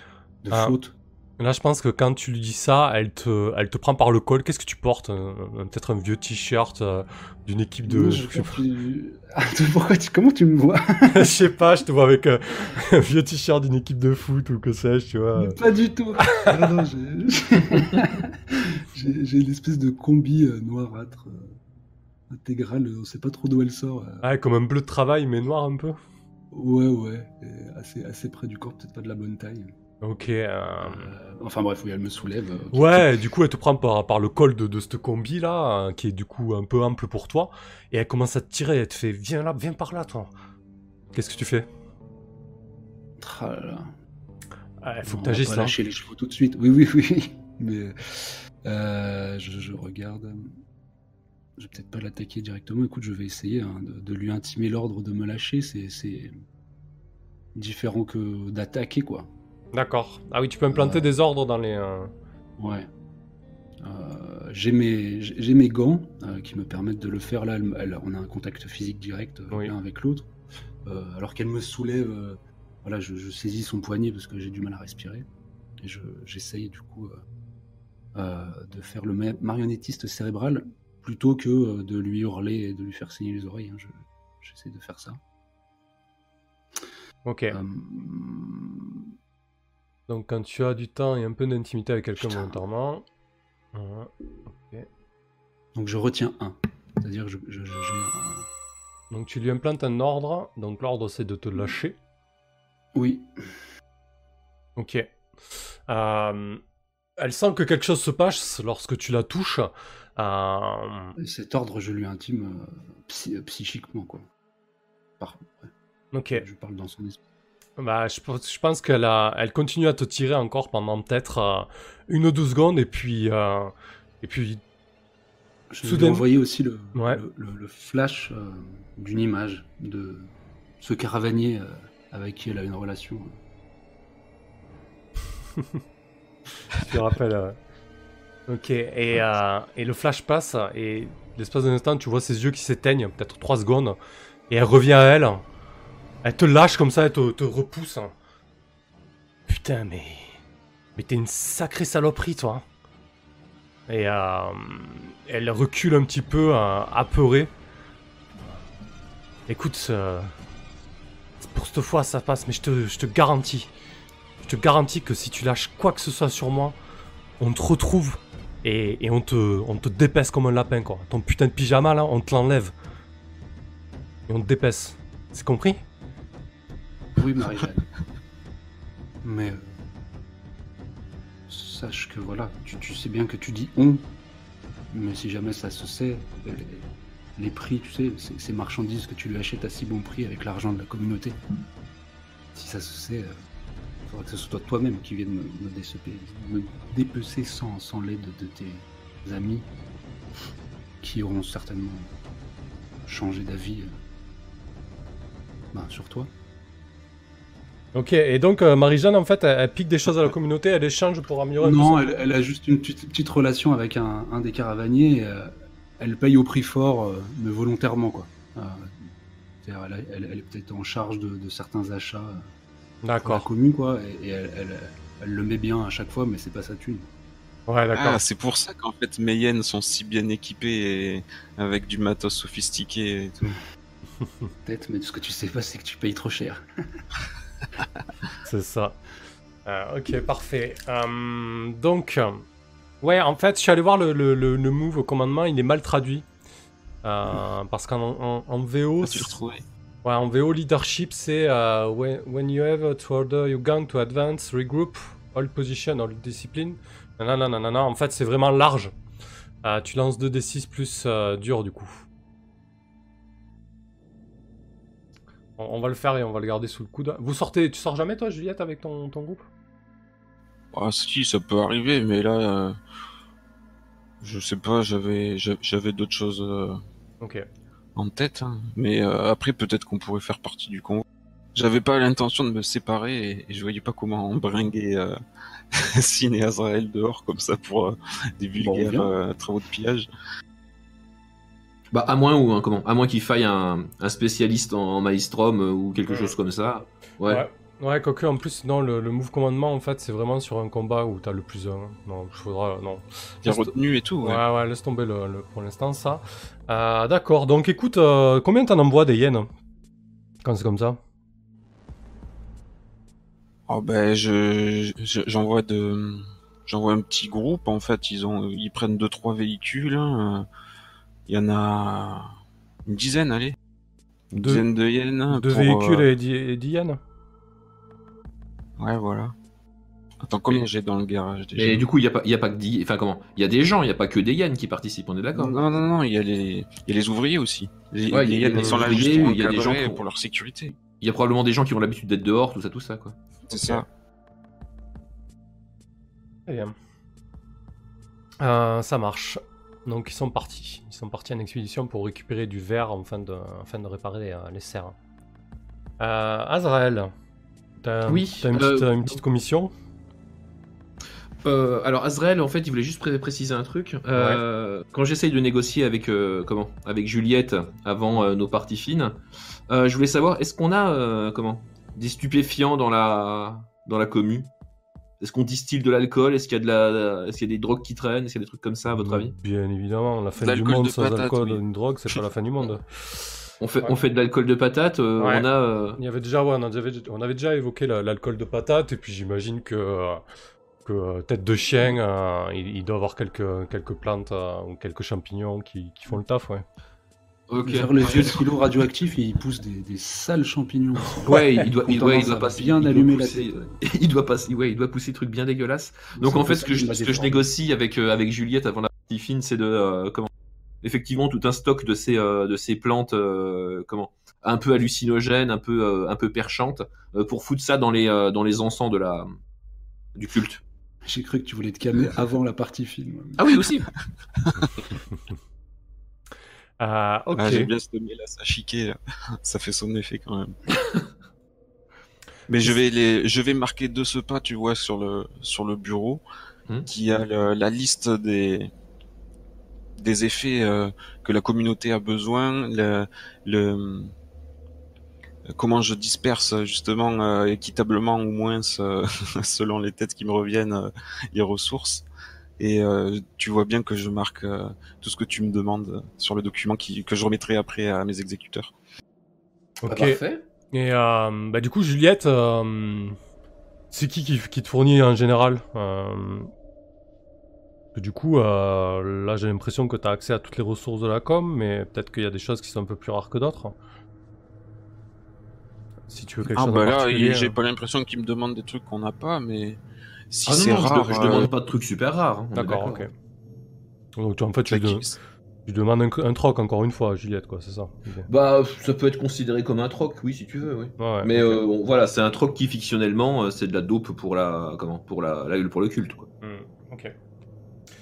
de Ah. fautes. Là, je pense que quand tu lui dis ça, elle te, elle te prend par le col. Qu'est-ce que tu portes un- Peut-être un vieux t-shirt euh, d'une équipe de. Moi, je Ah, pourquoi tu- Comment tu me vois je sais pas, je te vois avec euh, un vieux t-shirt d'une équipe de foot ou que sais-je, tu vois. Pas du tout. Non, non, j'ai- une espèce de combi euh, noirâtre euh, intégrale. On sait pas trop d'où elle sort. euh. Ouais, comme un bleu de travail, mais noir un peu. Ouais, ouais. et assez, assez près du corps, peut-être pas de la bonne taille. Ok. euh, enfin bref, oui, elle me soulève. euh. Ouais, du coup, elle te prend par, par le col de, de cette combi là, euh, qui est du coup un peu ample pour toi, et elle commence à te tirer. Elle te fait Viens là, viens par là, toi. Qu'est-ce que tu fais? Ah. Il faut que t'agisses là. lâcher les chevaux tout de suite. Oui, oui, oui. Mais euh, je, je regarde. Je vais peut-être pas l'attaquer directement. Écoute, je vais essayer hein, de, de lui intimer l'ordre de me lâcher. C'est différent que d'attaquer, quoi. D'accord. Ah oui, tu peux implanter Ouais. des ordres dans les. euh, Ouais. Euh, j'ai mes, mes gants euh, qui me permettent de le faire. Là, elle me- elle- on a un contact physique direct euh, Oui. l'un avec l'autre. Euh, alors qu'elle me soulève, euh, voilà, je, je saisis son poignet parce que j'ai du mal à respirer. Et je- j'essaye du coup euh, euh, de faire le ma- marionnettiste cérébral plutôt que euh, de lui hurler et de lui faire saigner les oreilles. hein. Je- J'essaie de faire ça. Ok. Donc quand tu as du temps et un peu d'intimité avec quelqu'un volontairement. Voilà. Donc je retiens un. C'est-à-dire que je, je- je- un- Donc tu lui implantes un ordre. Donc l'ordre c'est de te lâcher. Oui, Ok. Euh, elle sent que quelque chose se passe lorsque tu la touches. Euh, cet ordre, je lui intime euh, psy- euh, psychiquement, quoi. Par- ouais, ok. Je parle dans son esprit. Bah, je, pense- je pense qu'elle a, elle continue à te tirer encore pendant peut-être euh, une ou deux secondes et puis, euh, et puis, Je Soudain- ai envoyé aussi le, Ouais. le, le- le flash euh, d'une image de ce caravanier avec qui elle a une relation. tu te rappelles. Ok. Et, et le flash passe et l'espace d'un instant, tu vois ses yeux qui s'éteignent, peut-être trois secondes, et elle revient à elle. Elle te lâche comme ça, elle te, repousse. Putain, mais, mais t'es une sacrée saloperie, toi. Et euh, elle recule un petit peu, euh, apeurée. Écoute, pour cette fois ça passe, mais je te, je te garantis, je te garantis que si tu lâches quoi que ce soit sur moi, on te retrouve et, et on, te, on te comme un lapin, quoi. Ton putain de pyjama, là, on te l'enlève. Et on te dépaisse. C'est compris? Oui, Marie-Jeanne. Mais euh, sache que voilà, tu, sais bien que tu dis on, mais si jamais ça se sait, les, les prix, tu sais, ces, marchandises que tu lui achètes à si bon prix avec l'argent de la communauté, si ça se sait, euh, faudra que ce soit toi-même qui vienne me, me dépecer sans, sans l'aide de tes amis qui auront certainement changé d'avis euh, ben, sur toi. Ok, et donc euh, Marie-Jeanne, en fait, elle, elle pique des choses à la communauté, elle échange pour améliorer Non, elle, elle a juste une petite, petite relation avec un, un des caravaniers. et, euh, elle paye au prix fort, euh, mais volontairement, quoi. Euh, c'est-à-dire, elle, a- elle- elle est peut-être en charge de, de certains achats euh, pour la D'accord. commune, quoi, et, et elle, elle- elle le met bien à chaque fois, mais c'est pas sa thune. Ouais, d'accord. Ah, c'est pour ça qu'en fait hyènes sont si bien équipées et avec du matos sophistiqué et tout. Peut-être, mais ce que tu sais pas, c'est que tu payes trop cher. C'est ça. Euh, ok, parfait. Euh, donc, ouais, en fait, je suis allé voir le, le, le, le move au commandement, il est mal traduit. Euh, parce qu'en en, en VO, tu ouais, en VO, leadership, c'est euh, when, when you have to order your gang to advance, regroup, all position, all discipline. Nanana, nanana. En fait, c'est vraiment large. Tu lances 2d6 plus dur, du coup. On, on va le faire et on va le garder sous le coude. Vous sortez, tu sors jamais, toi, Juliette, avec ton, ton groupe? Ah si, ça peut arriver, mais là, euh, je sais pas, j'avais j'a- j'avais d'autres choses euh, en tête, hein. mais euh, après peut-être qu'on pourrait faire partie du convoi. J'avais pas l'intention de me séparer et, et je voyais pas comment bringuer euh, Sin et Azrael dehors comme ça pour euh, des vulgaires euh, travaux de pillage. Bah, à moins ou hein, comment À moins qu'il faille un, un spécialiste en, en maelstrom euh, ou quelque Ouais. chose comme ça. Ouais. Ouais. Ouais, quoique en plus, non, le, le move commandement, en fait, c'est vraiment sur un combat où t'as le plus un. Non, il faudra. Non. Laisse- retenu et tout. Ouais, Ouais. ouais, laisse tomber le, le- pour l'instant, ça. Euh, D'accord, donc écoute, euh, combien t'en envoies des yens Quand c'est comme ça? Oh ben je je- j'envoie de j'envoie un petit groupe en fait ils ont ils prennent deux trois véhicules hein. Il y en a une dizaine allez. Une Deux- dizaine de yens Deux véhicules euh, et dix et dix yens ouais voilà. Attends combien j'ai dans le garage déjà Mais du coup, il n'y a, pas- il y a pas que des... Enfin, comment? Il y a des gens, il n'y a pas que des Yann qui participent, on est d'accord? Non non non il y a les il y a les ouvriers aussi. Les, Ouais, les il y a hyènes, les ils sont là juste pour il y a des gens pour- pour leur sécurité. Il y a probablement des gens qui ont l'habitude d'être dehors, tout ça, tout ça, quoi. c'est ça. Très bien. Euh, ça marche. Donc ils sont partis. Ils sont partis en expédition pour récupérer du verre afin de, afin de réparer euh, les serres. Euh, Azrael, t'as Oui, une, petite, euh, une petite commission? Euh, alors Azrael, en fait, il voulait juste pré- préciser un truc. Euh, Quand j'essaye de négocier avec euh, comment, avec Juliette avant nos parties fines, je voulais savoir, est-ce qu'on a comment? Des stupéfiants dans la dans la commu? Est-ce qu'on distille de l'alcool? Est-ce qu'il y a de la, est-ce qu'il y a des drogues qui traînent? Est-ce qu'il y a des trucs comme ça, à votre avis? Bien évidemment, la fin De du monde de sans patate, alcool, oui. une drogue, c'est pas la fin du monde. On fait, Ouais. on fait de l'alcool de patate. euh, Ouais. On a. euh, Il y avait déjà, ouais, on, avait, on avait déjà évoqué la- l'alcool de patate, et puis j'imagine que, euh, que tête de chien, euh, il, il doit avoir quelques, quelques plantes euh, ou quelques champignons qui, qui font le taf, ouais. Ok. Vers les vieux silos radioactifs, ils poussent des, des sales champignons. Ouais, il doit, il, ouais, il tendance doit passer, bien il doit allumer la pousser- tête. il doit passer, ouais, il doit pousser des trucs bien dégueulasses. Donc en fait, ce que, je, m'a ce que je déformé. négocie avec euh, avec Juliette avant la partie fine, c'est de euh, comment effectivement tout un stock de ces euh, de ces plantes euh, comment un peu hallucinogènes, un peu euh, un peu perchantes euh, pour foutre ça dans les euh, dans les encens de la du culte. J'ai cru que tu voulais te calmer avant la partie film. Ah oui aussi. Euh, ok. Ah, j'aime bien ce là ça chiqué là. ça fait son effet quand même mais je vais les je vais marquer de ce pas tu vois sur le sur le bureau Hmm. qui a le- la liste des des effets euh, que la communauté a besoin le, le comment je disperse justement euh, équitablement ou moins euh, selon les têtes qui me reviennent euh, les ressources et euh, tu vois bien que je marque euh, tout ce que tu me demandes sur le document qui, que je remettrai après à mes exécuteurs. ok. Parfait. Et euh, bah, du coup, Juliette, euh, c'est qui, qui qui te fournit en général euh, Du coup, euh, là, j'ai l'impression que tu as accès à toutes les ressources de la com, mais peut-être qu'il y a des choses qui sont un peu plus rares que d'autres. Si tu veux quelque Ah chose bah en là, j'ai euh, pas l'impression qu'ils me demandent des trucs qu'on n'a pas, mais si Ah non, c'est je, rare, je euh, demande pas de trucs super rares. hein, D'accord, ok. Donc, tu- en fait, tu de- demandes un, un troc encore une fois, Juliette, quoi, c'est ça. Bah, ça peut être considéré comme un troc, oui, si tu veux, oui. Ouais, Mais euh, bon, voilà, c'est un troc qui fictionnellement, euh, c'est de la dope pour la, comment, pour la, la- pour le culte, quoi. Hmm, ok.